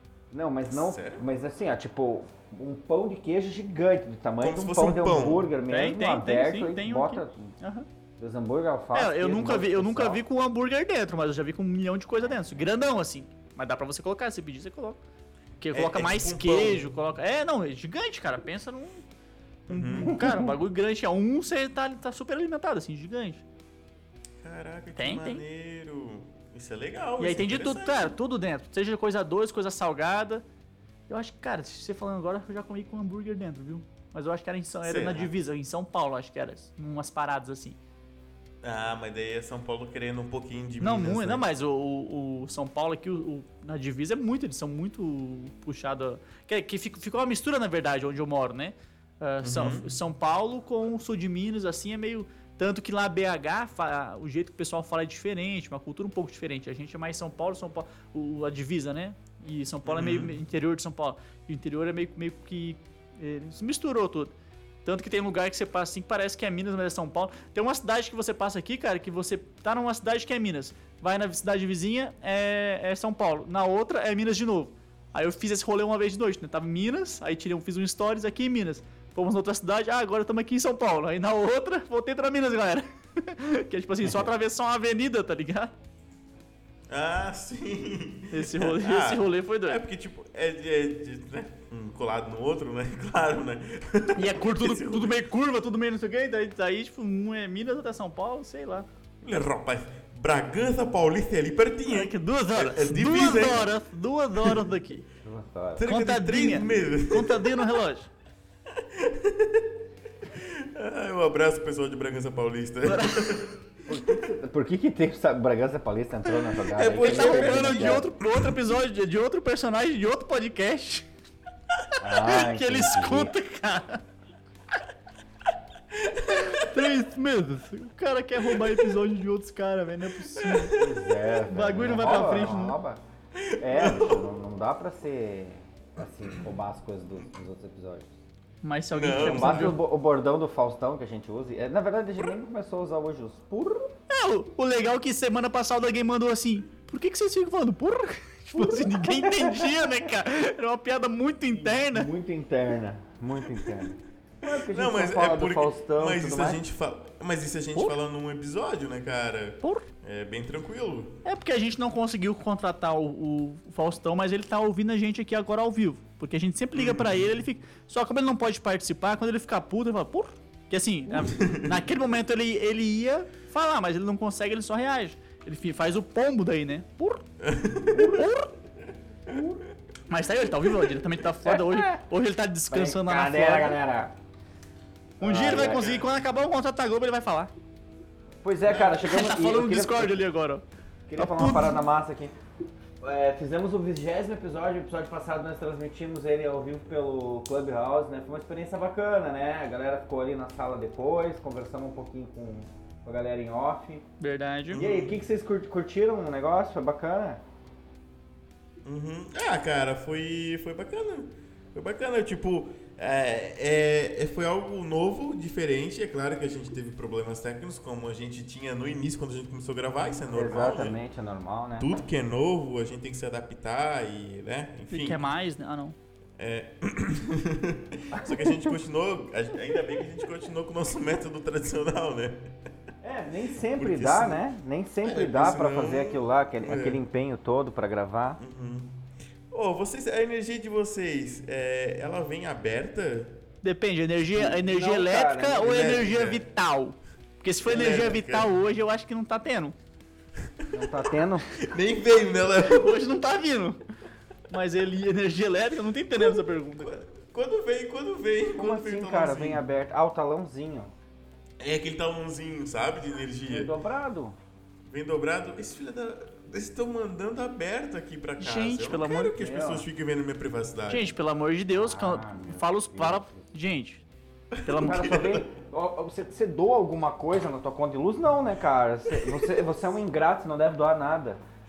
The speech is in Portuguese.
Não, mas não. Sério? Mas assim, ó, tipo, um pão de queijo gigante, do tamanho Como de se um fosse pão um de pão. hambúrguer mesmo, tem, tem, aberto sim, e tem um bota Aham. dos hambúrguer alface. É, eu queijo, nunca molho vi, eu nunca especial. vi com hambúrguer dentro, mas eu já vi com um milhão de coisa dentro. Grandão assim. Mas dá pra você colocar, se pedir, você coloca. Porque coloca é mais tipo um queijo, coloca. É, não, é gigante, cara. Pensa num. um- Uhum. Cara, um bagulho grande. É um, você tá, tá super alimentado, assim, gigante. Caraca, que Tem, tem. maneiro. Isso é legal. E aí isso é tem de tudo, interessante. cara, tudo dentro. Seja coisa doce, coisa salgada. Eu acho que, cara, se você falando agora, eu já comi com hambúrguer dentro, viu? Mas eu acho que era, em São, era Será? na divisa, em São Paulo, acho que era. Umas paradas assim. Ah, mas daí é São Paulo querendo um pouquinho de Não, Minas, muito, né? não, mas o, o- o São Paulo aqui, o- o- na divisa, é muito, eles são muito puxados. Que, que fica- ficou uma mistura, na verdade, onde eu moro, né? Ah, São, São Paulo com o sul de Minas, assim, é meio. Tanto que lá BH, fa- o jeito que o pessoal fala é diferente, uma cultura um pouco diferente. A gente é mais São Paulo, São Paulo, o- a divisa, né? E São Paulo é meio interior de São Paulo. E o interior é meio, meio que. eh, se misturou tudo. Tanto que tem lugar que você passa assim, que parece que é Minas, mas é São Paulo. Tem uma cidade que você passa aqui, cara, que você tá numa cidade que é Minas. Vai na cidade vizinha, é, é São Paulo. Na outra, é Minas de novo. Aí eu fiz esse rolê uma vez de noite, né? Tava em Minas, aí tirei, um- fiz um stories aqui em Minas. Fomos na outra cidade, ah, agora estamos aqui em São Paulo. Aí na outra, voltei pra Minas, galera. que é tipo assim, só atravessar uma avenida, tá ligado? Ah, sim. Esse rolê, Ah, esse rolê foi É doido. porque, tipo, é, é de- né? um colado no outro, né? Claro, né? E é curto, Esse tudo, rolê. tudo meio curva, tudo meio não sei o quê. Daí, daí tipo, um é Minas, outro é São Paulo, sei lá. Olha, rapaz, Bragança Paulista é ali pertinho, É hein? que duas horas. É difícil, duas hein? horas. Duas horas daqui. Nossa, Cerca de Contadinha. três meses. Contadinha no relógio. Ah, um abraço pro pessoal de Bragança Paulista. Por que que tem essa Bragança Paulista entrou na jogada? É aí? porque Tá Eu roubando perdi de outro, outro episódio, de- de outro personagem, de outro podcast Ah, que ele entendi. escuta, cara. Três meses. O cara quer roubar episódio de outros caras, velho. Não é possível. Pois é, velho. bagulho não vai pra Rouba, frente, né? rouba. É, bicho, não, não dá pra ser... Assim, roubar as coisas do- dos outros episódios. Mas se alguém Não, é tiver mas Basta o, episódio... bo- o bordão do Faustão que a gente usa. É, na verdade, a gente nem começou a usar hoje os purro. É, o, o legal é que semana passada alguém mandou assim: Por que, que vocês ficam falando porra? Tipo assim, ninguém entendia, né, cara? Era uma piada muito interna. Muito interna. Muito interna. Mas porque a gente Não, mas só é fala porque. do Faustão e mas, tudo isso a mais. gente fala, mas isso a gente Porra. fala num episódio, né, cara? Porra. É bem tranquilo. É porque a gente não conseguiu contratar o, o Faustão, mas ele tá ouvindo a gente aqui agora ao vivo. Porque a gente sempre liga pra ele, ele fica. Só como ele não pode participar, quando ele fica puto, ele fala, porra. Que assim, na- naquele momento ele, ele ia falar, mas ele não consegue, ele só reage. Ele fi- faz o pombo daí, né? Por. Mas tá aí, ele tá ao vivo, ó, diretamente da Flórida hoje. Hoje ele tá descansando lá na Brincadeira, Flórida. galera. Um dia ele vai Ai, conseguir, quando acabar o contrato da Globo, ele vai falar. Pois é, cara, chegamos... Tá e eu falando no queria- Discord ali agora, ó. Queria falar uma parada massa aqui. É, fizemos o vigésimo episódio, o episódio passado nós transmitimos ele ao vivo pelo Clubhouse, né? Foi uma experiência bacana, né? A galera ficou ali na sala depois, conversamos um pouquinho com com a galera em off. Verdade. E aí, o que, que vocês cur- curtiram o negócio? Foi bacana? Uhum. Ah, cara, foi, foi bacana. Foi bacana, tipo, é, é- é- foi algo novo, diferente. É claro que a gente teve problemas técnicos, como a gente tinha no início quando a gente começou a gravar, isso é normal. Né? Exatamente, é normal, né? Tudo que é novo, a gente tem que se adaptar e, né, E enfim. quer mais, né? Ah, não. É. Só que a gente continuou, a gente- ainda bem que a gente continuou com o nosso método tradicional, né? É, nem sempre Porque dá, senão- né? Nem sempre É, dá pra senão- fazer aquilo lá, aquele, É. aquele empenho todo pra gravar. Ô, vocês, a energia de vocês, é, ela vem aberta? Depende, energia, energia cara, né, elétrica ou elétrica. energia vital? Porque se for energia Elétrica. vital hoje, eu acho que não tá tendo. Não tá tendo? Nem veio, né, Léo? Hoje não tá vindo. Mas ele, energia elétrica, não tô entendendo essa pergunta, cara. Quando vem, quando vem, Como quando vem um assim, o cara? talãozinho? Vem aberto. Ah, o talãozinho. É aquele talãozinho, sabe, de energia. Dobrado. Vem dobrado. Esse filho da... Eles estão mandando tá aberto aqui pra casa. Gente, Eu não pelo quero amor de que as Deus. pessoas fiquem vendo minha privacidade. Gente, pelo amor de Deus, cal- meu fala os. Para. Gente. Pelo amor Cara, de só vem. ó, ó, Você, você doa alguma coisa na tua conta de luz? Não, né, cara? Você, você, você é um ingrato, você não deve doar nada.